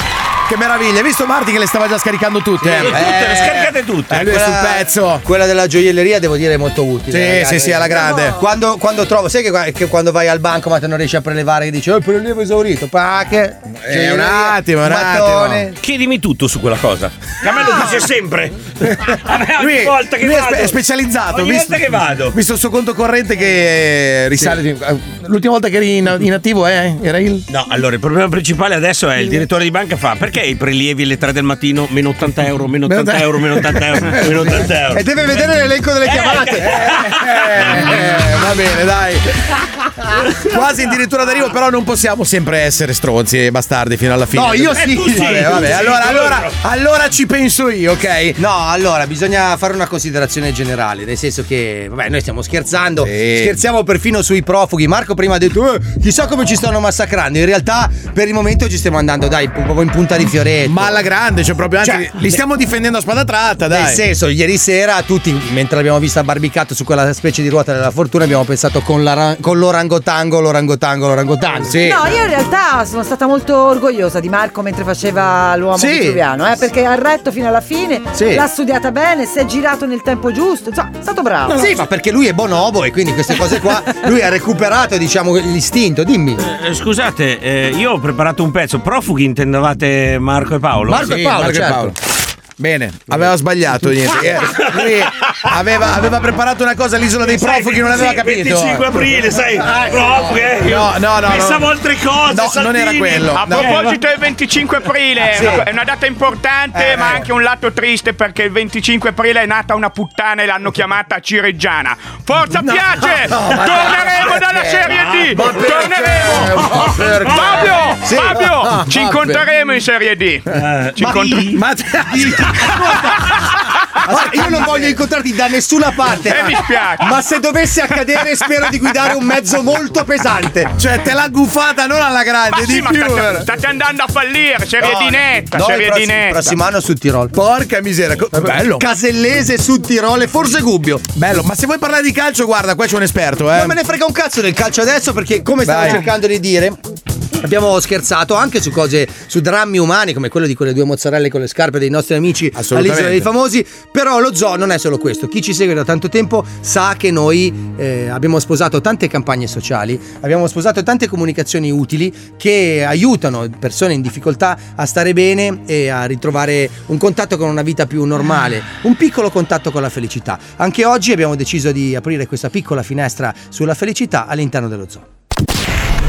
Che meraviglia, hai visto Marti che le stava già scaricando tutte? eh? tutte, le scaricate Eh, lui è sul pezzo. Quella della gioielleria devo dire è molto Sì, utile. Eh, sì, sì, alla grande. Quando, quando trovo, sai che, qua- che quando vai al banco ma te non riesci a prelevare e dici, oh, il prelevo esaurito, pache. Eh, un attimo, un Cioè, mattone. attimo. Chiedimi tutto su quella cosa. A me lo dice sempre. A me ogni Lui- volta che lui è vado. spe- è specializzato. Ogni visto, volta che vado. Visto il suo conto corrente che eh, risale. di- L'ultima volta che eri in, in attivo eh, era il. No, allora il problema principale adesso è il direttore di banca fa perché i prelievi alle 3 del mattino meno 80 euro, meno 80 euro, meno 80 euro, meno 80 euro. E deve vedere l'elenco delle chiamate. eh, Eh, va bene, dai. Quasi addirittura d'arrivo, però non possiamo sempre essere stronzi e bastardi fino alla fine. Eh, No, io sì. Vabbè, vabbè, allora, allora, allora ci penso io, ok? No, allora bisogna fare una considerazione generale, nel senso che, vabbè, noi stiamo scherzando, scherziamo perfino sui profughi. Marco prima ha detto, "Eh, chissà come ci stanno massacrando. In realtà, per il momento ci stiamo andando, dai, proprio in punta di fioretto. Ma alla grande, cioè proprio anche li- li stiamo difendendo a spada tratta, dai. Nel senso, ieri sera tutti, mentre l'abbiamo vista barbicato su quella specie di ruota della fortuna, abbiamo pensato con, la- con l'orangotango, l'orangotango, l'orangotango. Sì. No, io in realtà sono stata molto orgogliosa di Marco mentre faceva l'uomo Sì. vitruviano, eh, perché ha retto fino alla fine, Sì. l'ha studiata bene, si è girato nel tempo giusto, insomma, è stato bravo. Sì, ma perché lui è bonobo e quindi queste cose qua, lui ha recuperato, diciamo, l'istinto, dimmi. Eh, Scusate, eh, io ho preparato un pezzo. Profughi intendevate Marco e Paolo? Marco e Sì, Paolo, Marco e certo. Paolo. Bene, aveva sbagliato Ah, niente. Eh, lui aveva, aveva preparato una cosa all'isola dei Sai, profughi, non aveva sì, capito. 25 aprile, sai, Ah, ecco. profughi, eh, io No, no, no. pensavo no. altre cose, No, non Salvini. era quello. A no. Eh, Ah, proposito del 25 aprile, Sì. Eh. è una data importante, ma anche un lato triste perché il 25 aprile è nata una puttana e l'hanno chiamata Cireggiana. Forza piace! No, ma- Torneremo dalla perché? Serie D! Ma perché? Ma Torneremo! perché? Fabio! Sì. Fabio! Ah, ci vabbè. incontreremo in Serie D! Ci ma- incontri- Ma eh. Guarda, io non voglio incontrarti da nessuna parte. Eh, mi spiace. Ma se dovesse accadere, spero di guidare un mezzo molto pesante. Cioè, te l'ha guffata non alla grande, Ma sì, di ma più. eh. state, era. state andando a fallire, Serie No, D netta, no, il Serie D prossimo- netta. prossimo anno su Tirol. Porca miseria, co- bello. Casellese su Tirol e forse Gubbio. Bello, ma se vuoi parlare di calcio, guarda, qua c'è un esperto, eh. Non me ne frega un cazzo del calcio adesso perché come stavo Vai. cercando di dire abbiamo scherzato anche su cose su drammi umani come quello di quelle due mozzarelle con le scarpe dei nostri amici Assolutamente. all'isola dei famosi però lo zoo non è solo questo chi ci segue da tanto tempo sa che noi eh, abbiamo sposato tante campagne sociali abbiamo sposato tante comunicazioni utili che aiutano persone in difficoltà a stare bene e a ritrovare un contatto con una vita più normale un piccolo contatto con la felicità anche oggi abbiamo deciso di aprire questa piccola finestra sulla felicità all'interno dello zoo